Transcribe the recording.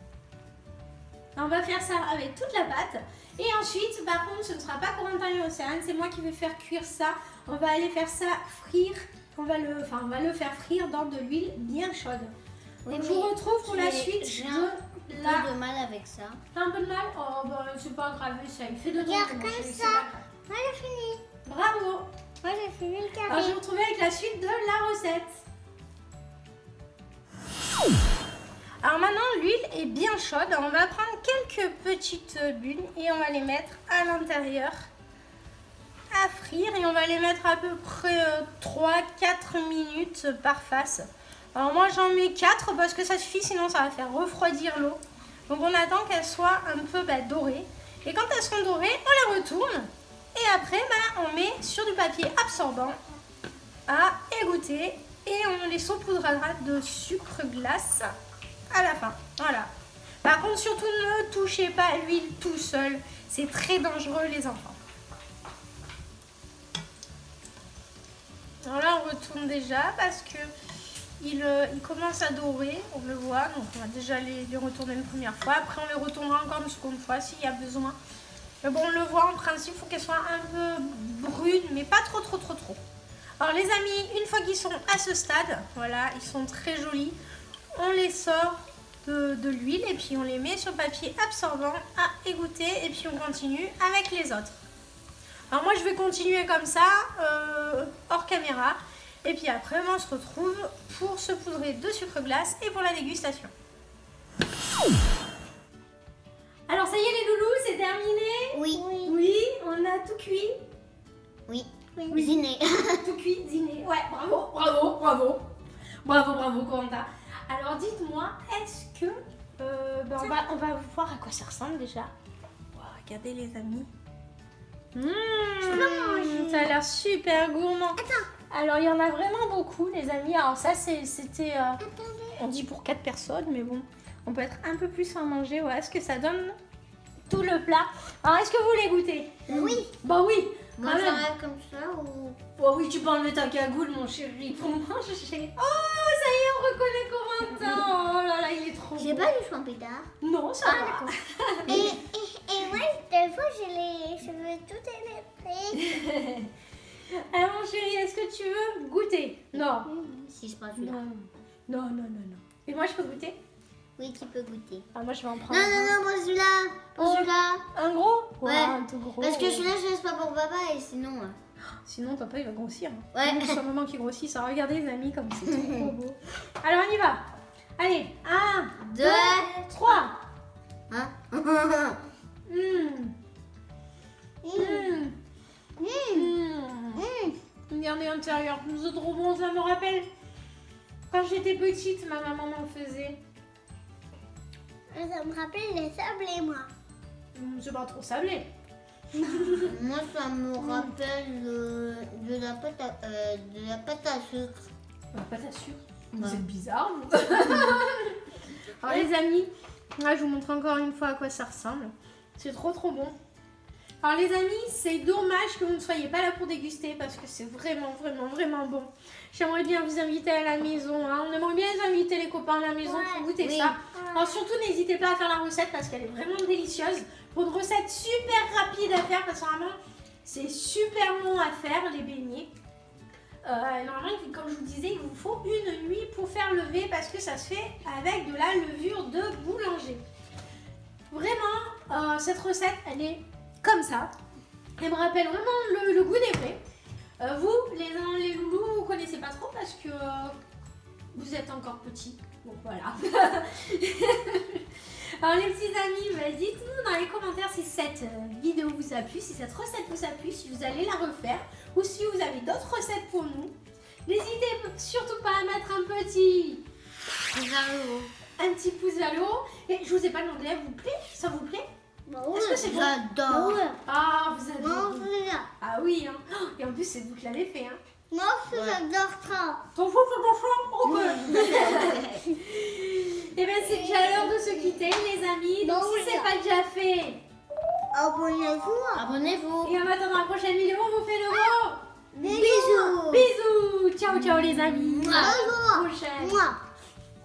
On va faire ça avec toute la pâte. Et ensuite, par contre, ce ne sera pas Corentin et Océane, c'est moi qui vais faire cuire ça. On va aller faire ça frire. On va le, enfin, on va le faire frire dans de l'huile bien chaude. Oui, Donc, je vous retrouve pour la suite de un. Peu de mal avec ça. T'as un peu de mal Oh, bah, c'est pas grave, ça, il fait de Regarde comme ça. Moi, j'ai fini. Bravo Moi, j'ai fini le Alors, carré. je vais vous retrouver avec la suite de la recette. Alors maintenant, l'huile est bien chaude. On va prendre quelques petites bulles et on va les mettre à l'intérieur à frire. Et on va les mettre à peu près 3-4 minutes par face. Alors moi, j'en mets 4 parce que ça suffit, sinon ça va faire refroidir l'eau. Donc on attend qu'elles soient un peu bah, dorées. Et quand elles seront dorées, on les retourne. Et après, bah, on met sur du papier absorbant à égoutter et on les saupoudrera de sucre glace à la fin. Voilà. Par contre, surtout ne touchez pas l'huile tout seul. C'est très dangereux les enfants. Alors là, on retourne déjà parce que il, euh, il commence à dorer, on le voit. Donc on va déjà les, les retourner une première fois. Après, on les retournera encore une seconde fois s'il y a besoin. Mais bon, on le voit en principe, il faut qu'elles soient un peu brunes, mais pas trop, trop, trop, trop. Alors les amis, une fois qu'ils sont à ce stade, voilà, ils sont très jolis, on les sort de, de l'huile et puis on les met sur papier absorbant à égoutter et puis on continue avec les autres. Alors moi je vais continuer comme ça, euh, hors caméra, et puis après on se retrouve pour se poudrer de sucre glace et pour la dégustation. Alors ça y est les loulous, c'est terminé Oui. Oui, on a tout cuit. Oui. Oui. Cuisiner. tout cuisiné. Ouais, bravo, bravo, bravo. Bravo, bravo, Corentin. Alors dites-moi, est-ce que. euh, ben, on, va, on va voir à quoi ça ressemble déjà. Wow, regardez les amis. Mmh, ça a l'air super gourmand. Alors il y en a vraiment beaucoup les amis. Alors ça c'était... euh, on dit pour 4 personnes mais bon. On peut être un peu plus à manger. Voilà ce que ça donne tout le plat? Alors est-ce que vous voulez goûter? Oui. Bah oui. Moi comme ça ou? Oh oui, tu peux enlever ta cagoule, mon chéri, pour manger. Oh, ça y est, on reconnaît Corentin. Oh là là, il est trop J'ai pas du champétard. Non, ça va. Et, et, et moi, des fois, j'ai les cheveux tout électriques. Alors, mon chéri, est-ce que tu veux goûter? Non. Si je prends celui-là. Non, non, non, non, non. Et moi, je peux goûter? Oui, tu peux goûter. ah, Moi, je vais en Non, prendre non, non, moi celui-là. Oh. celui-là. un gros? Ouais. un tout gros. Parce que celui-là, je laisse pas pour papa et sinon. euh, Sinon, papa, il va grossir. hein. Ouais. C'est un moment qui grossit. Ça, regardez, les amis, comme c'est trop beau. Alors, on y va. Allez, un, Deux. trois. Hein? Hum. Hum. Hum. Regardez l'intérieur, c'est trop bon, ça me rappelle quand j'étais petite, ma maman m'en faisait. Ça me rappelle les sablés, moi. Hum, C'est pas trop sablé. Moi, ça me rappelle euh, de, la pâte à, euh, de la pâte à sucre. On pas ta sucre. Ouais. C'est bizarre. Alors les amis, là je vous montre encore une fois à quoi ça ressemble. C'est trop trop bon. Alors les amis, c'est dommage que vous ne soyez pas là pour déguster parce que c'est vraiment, vraiment, vraiment bon. J'aimerais bien vous inviter à la maison. hein. On aimerait bien les inviter les copains à la maison pour goûter oui. ça. Alors surtout, n'hésitez pas à faire la recette parce qu'elle est vraiment délicieuse. Pour une recette super rapide à faire parce que vraiment, c'est super long à faire les beignets. Euh, normalement, comme je vous disais, il vous faut une nuit pour faire lever parce que ça se fait avec de la levure de boulanger. Vraiment, euh, cette recette, elle est comme ça. Elle me rappelle vraiment le, le goût des vrais. Euh, vous, les, les loulous, vous connaissez pas trop parce que euh, vous êtes encore petits. Donc voilà. Alors les petits amis, bah, dites-nous dans les commentaires si cette euh, vidéo vous a plu, si cette recette vous a plu, si vous allez la refaire ou si vous avez d'autres recettes pour nous. N'hésitez surtout pas à mettre un petit, un petit pouce vers le haut. Et je vous ai pas demandé, vous plaît Ça vous plaît? Bah Est-ce que c'est bon J'adore. Ah, vous avez Moi aussi, Ah oui, hein. Et en plus, c'est vous qui l'avez fait, hein. moi aussi, j'adore ça. Fous, trop Et bien, c'est déjà l'heure de se quitter, les amis. Donc, Bah si c'est pas déjà fait, Abonnez-vous. Abonnez-vous. et en attendant la prochaine vidéo, on vous fait le gros Bisous. bisous. Ciao, ciao, les amis. Bonjour. À la prochaine.